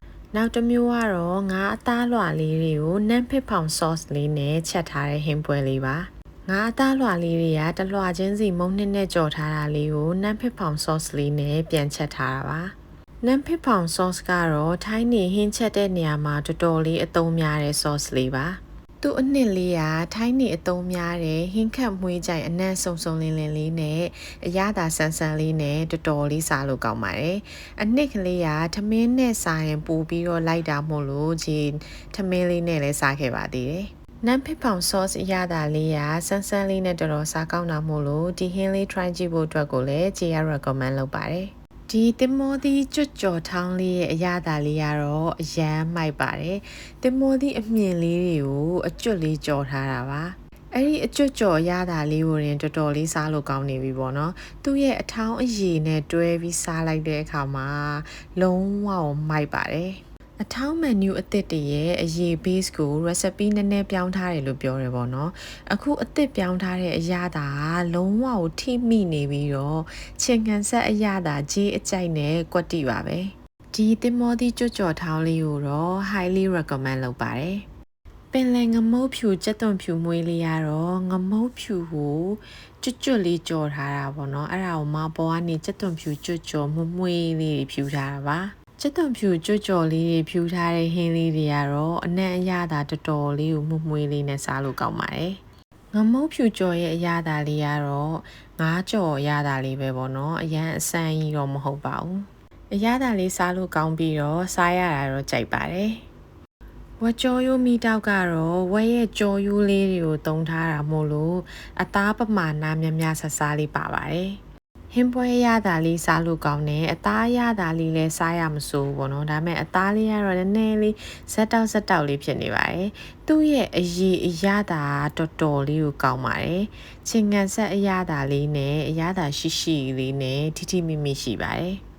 နောက်တစ်မျိုးကတော့ငါအသားလွှာလေးတွေကိုနန်းဖစ်ဖောင် sauce လေးနဲ့ချက်ထားတဲ့ဟင်းပွဲလေးပါငါအသားလွှာလေးတွေကတလွှာချင်းစီမုံနှစ်နဲ့ကြော်ထားတာလေးကိုနန်းဖစ်ဖောင် sauce လေးနဲ့ပြန်ချက်ထားတာပါနန်းဖစ်ဖောင် sauce ကတော့ထိုင်းနေဟင်းချက်တဲ့နေရာမှာတော်တော်လေးအသုံးများတဲ့ sauce လေးပါ သူ့အနှစ်လေးကထိုင်းနေအသုံးများတဲ့ဟင်းခတ်မွေးကြိုင်အနံ့ဆုံဆုံလင်းလင်းလေးနဲ့အရသာဆန်းဆန်းလေးနဲ့တော်တော်လေးစားလို့ကောင်းပါတယ်။အနှစ်ကလေးကထမင်းနဲ့စားရင်ပိုပြီးတော့လိုက်တာမို့လို့ဒီထမင်းလေးနဲ့လည်းစားခဲ့ပါသေးတယ်။နမ်ဖစ်ဖောင် sauce အရသာလေးကဆန်းဆန်းလေးနဲ့တော်တော်စားကောင်းတာမို့လို့ဒီဟင်းလေး try ကြည့်ဖို့အတွက်ကိုလည်းကြေရ recommend လုပ်ပါတယ်။ ဒီတင်မောသီးကျွတ်ကြော်ထောင်းလေးရဲ့အရသာလေးကတော့အရန်မိုက်ပါတယ်တင်မောသီးအမြင့်လေးတွေကိုအကျွတ်လေးကြော်ထားတာပါအဲ့ဒီအကျွတ်ကြော်ရတာလေးကိုရင်တော်တော်လေးစားလို့ကောင်းနေပြီပေါ့နော်သူ့ရဲ့အထောင်းအရည်နဲ့တွဲပြီးစားလိုက်တဲ့အခါမှာလုံးဝမိုက်ပါတယ် အထောင်းမန်နူအသစ်တည်းရဲ့အရေး base ကို recipe နည်းနည်းပြောင်းထားတယ်လို့ပြောရပေါ့နော်အခုအသစ်ပြောင်းထားတဲ့အရာသာလုံးဝကိုထိမိနေပြီးတော့ချင်ကန်ဆက်အရာသာကြီးအကြိုက်နဲ့ကွက်တိပါပဲဒီတင်မောသီကြွကြော်ထောင်းလေးကိုတော့ highly recommend လုပ်ပါတယ်ပင်လယ်ငမုတ်ဖြူကြက်သွန်ဖြူမွေးလေးရတော့ငမုတ်ဖြူကိုကျွတ်ကျွတ်လေးကြော်ထားတာပေါ့နော်အဲ့ဒါကိုမပေါ်ကနေကြက်သွန်ဖြူကျွတ်ကြော်မွမွေးလေးဖြူထားတာပါ ကျက်သွန်ဖြူကြွကြော်လေးတွေဖြူထားတဲ့ဟင်းလေးတွေကတော့အနံ့အရသာတော်တော်လေးကိုမှုမွေးလေးနဲ့စားလို့ကောင်းပါတယ်ငမုတ်ဖြူကြော်ရဲ့အရသာလေးကတော့ငါးကြော်အရသာလေးပဲပေါ့နော်အရန်အဆန်းကြီးတော့မဟုတ်ပါဘူးအရသာလေးစားလို့ကောင်းပြီးတော့စားရတာတော့ကြိုက်ပါတယ်ဝကြောရိုးမီတောက်ကတော့ဝဲရဲ့ကြော်ရိုးလေးတွေကိုတုံထားတာမို့လို့အသားပမာဏများများဆဆားလေးပါပါတယ် ဟင်းပွဲရတာလေးစားလို့ကောင်းတယ်အသားရတာလေးလည်းစားရမစိုးဘူးပေါ့နော်ဒါပေမဲ့အသားလေးကတော့နည်းနည်းလေးဇက်တောက်ဇက်တောက်လေးဖြစ်နေပါတယ်သူ့ရဲ့အရေးအရသာတော်တော်လေးကိုကောင်းပါတယ်ချင်ငံဆက်အရသာလေးနဲ့အရသာရှိရှိလေးနဲ့ထိထိမိမိရှိပါတယ်